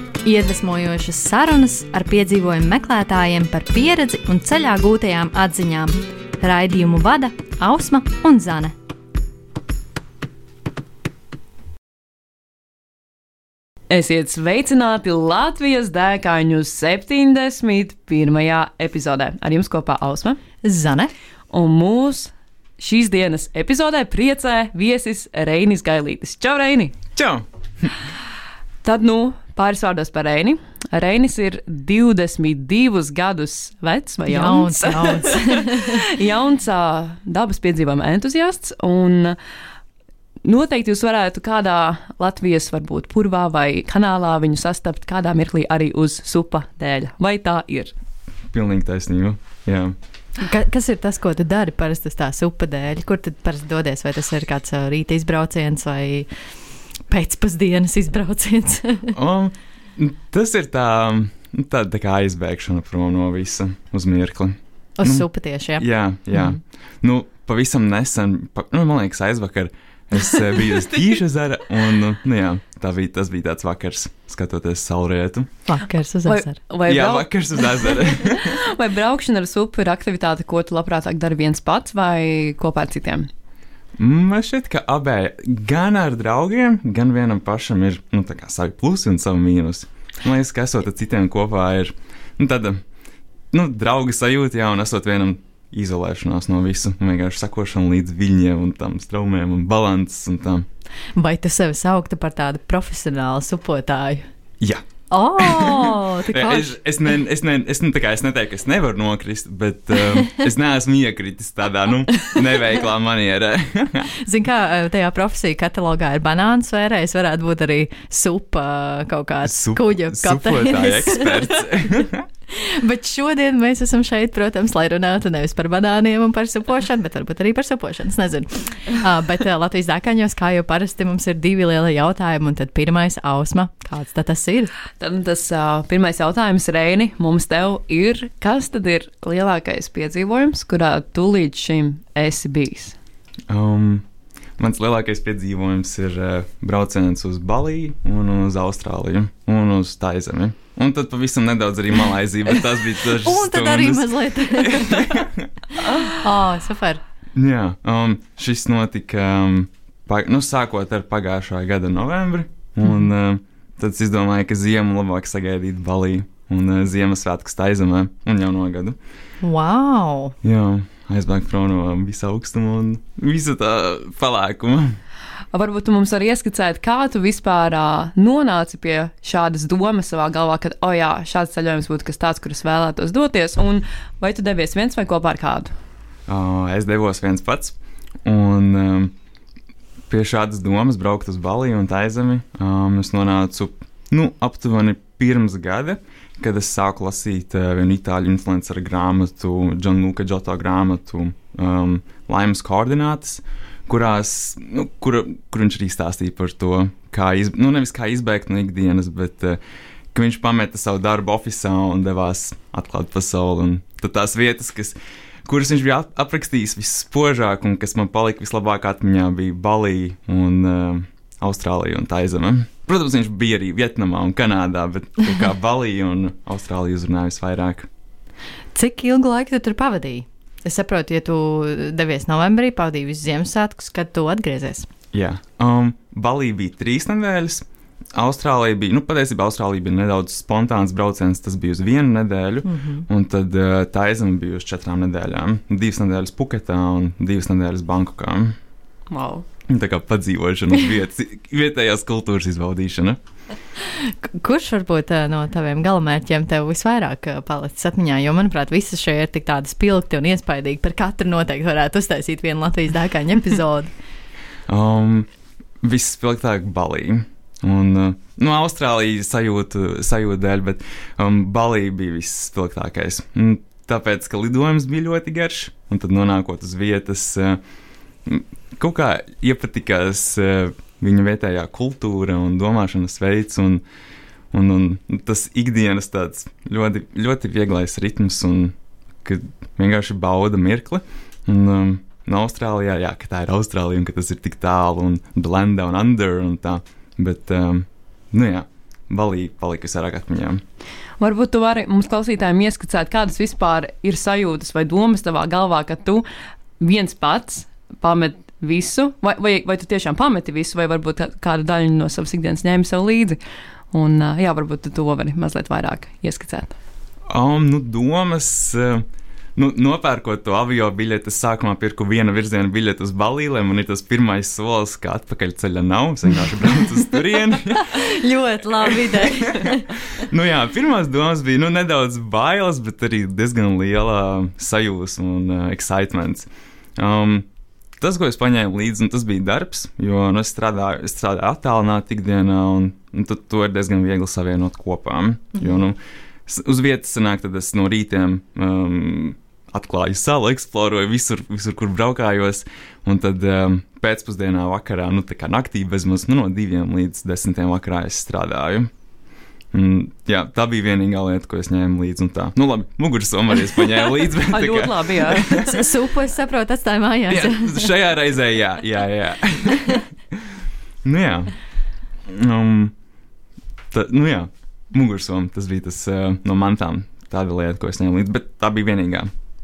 Iedvesmojošas sarunas ar piedzīvojumu meklētājiem par pieredzi un ceļā gūtajām atziņām. Raidījumu vada Ausma un Zane. Esiet sveicināti Latvijas dēkaņu 71. epizodē. Ar jums kopā Ausma Zane. un mūsu šīs dienas epizodē priecē viesis Reinis Gailītis. Čau, Reini! Čau! Tad, nu, pāris vārdos par Reini. Reinis ir 22 gadus vecs vai jauns. Jauns, jauns. jauns dabas piedzīvojuma entuziasts. Un noteikti jūs varētu kādā Latvijas, varbūt purvā vai kanālā viņu sastapt kādā mirklī arī uz supa dēļ. Vai tā ir? Pilnīgi taisnība. Jā. Ka, kas ir tas, ko tu dari parasti uz tās upe dēļ? Kur tad parasti dodies? Vai tas ir kāds rīta izbrauciens vai pēcpusdienas izbrauciens? Um, tas ir tā, tā, tā kā aizbēgšana prom no visa uz mirkli. uz Nu, supa tieši. Ja? Jā, jā. Mhm. Nu, pavisam nesen, pa, nu, man liekas, aizvakar es eh, biju uz Tīša zara, un nu, nu, jā, tā bija, tas bija tāds vakars, skatoties saulrietu. Vakars uz Vai, ezeru. vai, jā, brau, vakars uz ezera. vai braukšana ar supu ir aktivitāte, ko tu labprātāk dari viens pats vai kopā ar citiem? Man šķiet, ka abēji, gan ar draugiem, gan vienam pašam ir nu, tā kā savi plusi un savi mīnusi. Man liekas, ka esot ar citiem kopā ir nu, tāda nu, drauga sajūta, jā, un esot vienam izolēšanās no visa, vienkārši sakošana līdz viļņiem un tam straumēm un balances un tam. Vai tu sevi sauktu par tādu profesionālu supotāju? Jā, Oh, es, es, ne, es, ne, es, nu, tā kā es neteiktu, ka es nevaru nokrist, bet um, es neesmu iekritis tādā nu, neveiklā manierē. Zini, kā eh, tajā profesiju katalogā ir banānu sfērā, es varētu būt arī supa kaut kāds Sup- kuģa kapteinis. Bet šodien mēs esam šeit, protams, lai runātu nevis par banāniem un par supošanu, bet varbūt arī par supošanu. Es nezinu. Uh, bet uh, Latvijas dākaņos, kā jau parasti, mums ir divi lieli jautājumi, un tad pirmais ausma. Kāds tad tas ir? Tad tas uh, pirmais jautājums, Reini, mums tev ir, kas tad ir lielākais piedzīvojums, kurā tu līdz šim esi bijis? Um, mans lielākais piedzīvojums ir uh, brauciens uz Baliju, un uz Austrāliju un uz Taizemi. Un tad pavisam nedaudz arī Malaizija, bet tas bija dažas Un tad arī stundas. mazliet. oh, super. Jā, um, šis notika um, pa, nu, sākot ar pagājušā gada novembri. Un, um, tad es izdomāju, ka ziemu labāk sagaidīt Baliju un uh, Ziemassvētku Taizemē un jauno gadu. Wow! Jā, aizbēgt prom no visa augstuma un visa tā palēkuma. Varbūt tu mums vari ieskicēt, kā tu vispār uh, nonāci pie šādas domas savā galvā, ka, oh, jā, šāds ceļojums būtu kas tāds, kurus vēlētos doties, un vai tu devies viens vai kopā ar kādu? Uh, es devos viens pats. Un um, pie šādas domas braukt uz Baliju un Taizemi um, es nonācu nu, aptuveni pirms gada, kad es sāku lasīt uh, vienu itāļu influenceru grāmatu, Džonluka Džoto grāmatu um, Laimas koordinātas. Kurās, nu, kur, kur viņš arī stāstīja par to, kā, iz, nu, nevis kā izbēgt no ikdienas, bet uh, ka viņš pameta savu darbu oficiālā un devās atklāt pasauli. Un tad tās vietas, kas, kuras viņš bija ap- aprakstījis visspožāk un kas man palika vislabāk atmiņā, bija Balija un uh, Austrālija un Taizeme. Protams, viņš bija arī Vietnamā un Kanādā, bet kā Balija un Austrālija uzrunāja visvairāk. Cik ilgu laiku tu tur pavadīji? Es saprotu, ja tu devies novembrī, pavadīji visus Ziemassvētkus, kad tu atgriezies. Jā, um, Balija bija trīs nedēļas. Austrālija bija, nu, patiesībā Austrālija bija nedaudz spontāns brauciens. Tas bija uz vienu nedēļu, mm -hmm. un tad uh, Taizeme bija uz četrām nedēļām. Divas nedēļas Puketā un divas nedēļas Bankokā. Wow. Tā kā padzīvošana vietas, vietējās kultūras izbaudīšana. Kurš varbūt no taviem galamērķiem tev visvairāk palicis atmiņā? Jo, manuprāt, visas šie ir tik tādi spilgti un iespaidīgi. Par katru noteikti varētu uztaisīt vienu Latvijas dākāņu epizodi. Um, viss spilgtāk Balija. Un, nu, Austrālija sajūta, sajūta dēļ, bet um, Balija bija viss spilgtākais. Un Tāpēc, ka lidojums bija ļoti garš, un tad nonākot uz vietas, uh, kaut kā iepatikās uh, viņa vietējā kultūra un domāšanas veids. Un, un, un tas ikdienas tāds ļoti, ļoti vieglais ritms, un kad vienkārši bauda mirkli. Un, um, no Austrālijā, jā, ka tā ir Austrālija un ka tas ir tik tālu un blenda un under un tā. Bet, um, nu jā, Balī palika visvairāk atmiņām. Varbūt tu vari mums klausītājiem ieskicēt, kādas vispār ir sajūtas vai domas tavā galvā, ka tu viens pats pamet visu, vai, vai, vai tu tiešām pameti visu, vai varbūt kādu daļu no savas ikdienas ņēmi sev līdzi. Un, jā, varbūt tu to vari mazliet vairāk ieskicēt. Um, nu, domas. Uh, nu, nopērkot to avio biļeti, es sākumā pirku viena virziena biļeti uz Balīlēm. Ir tas pirmais solis, ka atpakaļceļa nav. Es vienkārši braucu uz turieni. ļoti labi ideja. nu, jā, pirmās domas bija nu, nedaudz bailes, bet arī diezgan liela sajūsma un uh, excitements. Um, tas, ko es paņēmu līdzi, tas bija darbs, jo nu, es strādāju, es strādāju attālināti ikdienā, un, un to ir diezgan viegli savienot kopā. -hmm. jo, nu, uz vietas sanāk, tad es no rītiem um, atklāju salu, eksploroju visur, visur kur braukājos. Un tad um, pēcpusdienā, vakarā, nu tā kā naktī bezmaz nu, no diviem līdz desmitiem vakarā es strādāju. Mm, jā, tā bija vienīgā lieta, ko es ņēmu līdzi. Tā, nu, labi, mugursoma arī es paņēmu līdzi. Bet, ļoti kā... labi, jā. Supu es saprotu, atstāju mājās. jā, šajā reizē, jā, jā. jā. nu, jā. Um, tā, nu, jā, mugursoma tas bija tas uh, no mantām. Tāda lieta, ko es ņēmu līdzi, bet tā bija vienīgā.